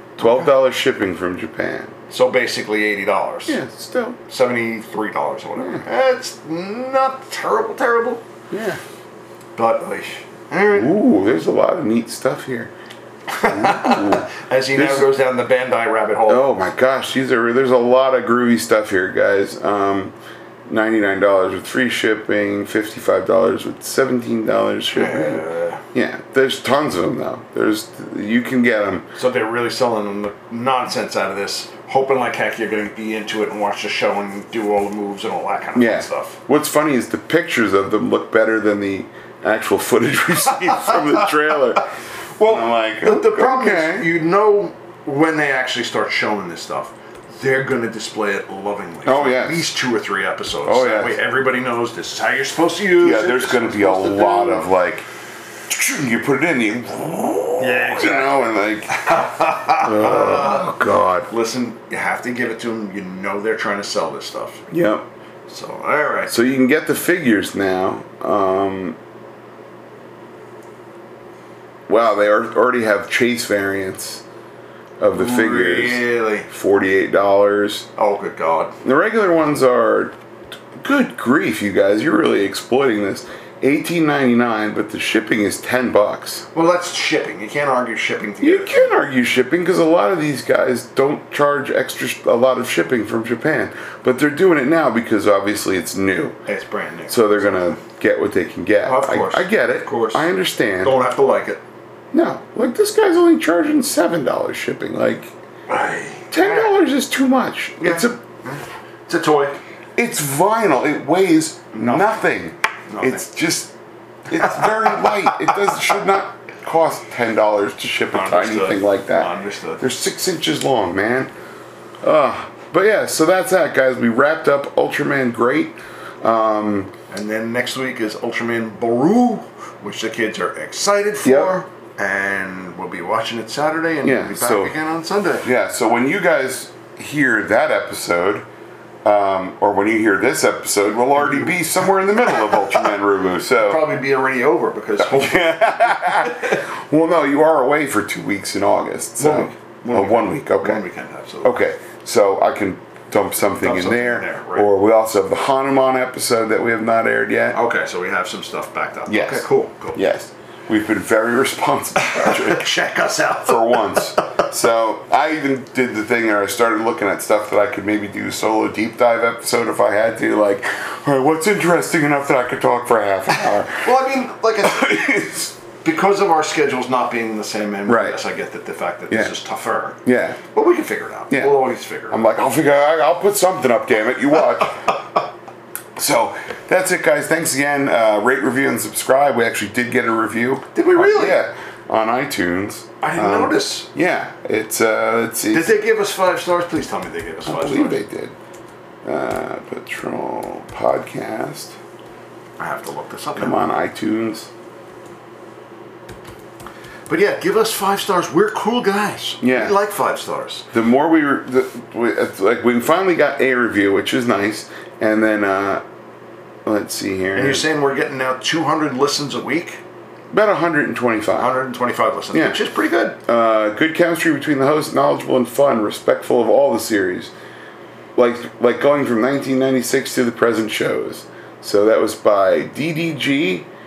twelve dollars shipping from Japan. be. So basically eighty dollars. Yeah, Hmm. still. Seventy-three dollars or whatever. That's not terrible, terrible. Yeah. But oy, all right. Ooh, there's a lot of neat stuff here. As he now This- goes down the Bandai rabbit hole. Oh my gosh, these are there's a lot of groovy stuff here, guys. Um, ninety-nine dollars with free shipping, fifty-five dollars with seventeen dollars shipping. Uh, Yeah, there's tons of them though. There's you can get them. So they're really selling them the nonsense out of this, hoping like heck you're going to be into it and watch the show and do all the moves and all that kind of Yeah. fun stuff. What's funny is the pictures of them look better than the actual footage we've seen from the trailer. Well, I'm like, the, the problem okay. is you know when they actually start showing this stuff, they're going to display it lovingly. Oh, for yes. At least two or three episodes. Oh, That yes. way everybody knows this is how you're supposed to use Yeah, it, there's this going is to be a what you're supposed to lot do. of like, you put it in, you, Yeah, you exactly. know, and like, oh god. Listen, you have to give it to them. You know they're trying to sell this stuff. Yep. So, all right. So you can get the figures now. Um, wow, they are, already have chase variants of the figures. Really? Forty-eight dollars. Oh, good God. The regular ones are good grief, you guys. You're really exploiting this. Eighteen ninety nine, but the shipping is ten bucks. Well, that's shipping. You can't argue shipping to You get it. can argue shipping because a lot of these guys don't charge extra sh- a lot of shipping from Japan, but they're doing it now because obviously it's new, It's brand new. so they're gonna get what they can get. Of course. I, I get it. Of course. I understand. don't have to like it. No, like this guy's only charging seven dollars shipping. Like ten dollars is too much. Yeah. It's a It's a toy. It's vinyl. It weighs nothing. Nothing. It's just. It's very light. It does should not cost ten dollars to ship a Understood. tiny thing like that. Understood. They're six inches long, man. Uh, but yeah, so that's that, guys. We wrapped up Ultraman Great. And then next week is Ultraman Baru, which the kids are excited for. Yep. And we'll be watching it Saturday and Yeah, we'll be back so- again on Sunday. Yeah. So when you guys hear that episode, um, or when you hear this episode, we'll already be somewhere in the middle of Ultraman Rubu. So Probably be already over because hopefully well, no, you are away for two weeks in August. So One week. One Oh, week. one week. Okay. one weekend, absolutely. Okay, so I can dump something Dump in something there, in there, right. or we also have the Hanuman episode that we have not aired yet. Oh, Okay, so we have some stuff backed up. Yes. Okay, cool. cool. Yes, we've been very responsible Patrick, Check us out. for once. So I even did the thing where I started looking at stuff that I could maybe do a solo deep dive episode if I had to. Like, all right, what's interesting enough that I could talk for half an hour? well, I mean, like I said, because of our schedules not being the same, and Right. yes, I get that the fact that Yeah. this is tougher. yeah, But we can figure it out. Yeah. We'll always figure it out. I'm like, I'll figure. I- I'll put something up. Damn it, you watch. so that's it, guys. Thanks again. Uh, rate, review, and subscribe. We actually did get a review. Did we Uh, really? yeah, on iTunes. I didn't Um, notice. Yeah, it's uh, it's. Did they give us five stars? Please tell me they gave us I five believe stars. they did. Uh, Patrol podcast. I have to look this up. Come on, iTunes. But yeah, give us five stars. We're cool guys. Yeah. We like five stars. The more we, re- the, we it's like, we finally got a review, which is nice. And then, uh, let's see here. And you're saying we're getting now 200 listens a week? About 125. 125 listens, Yeah. which is pretty good. Uh, good chemistry between the hosts, knowledgeable and fun, respectful of all the series. Like like going from 1996 to the present shows. So that was by DDG,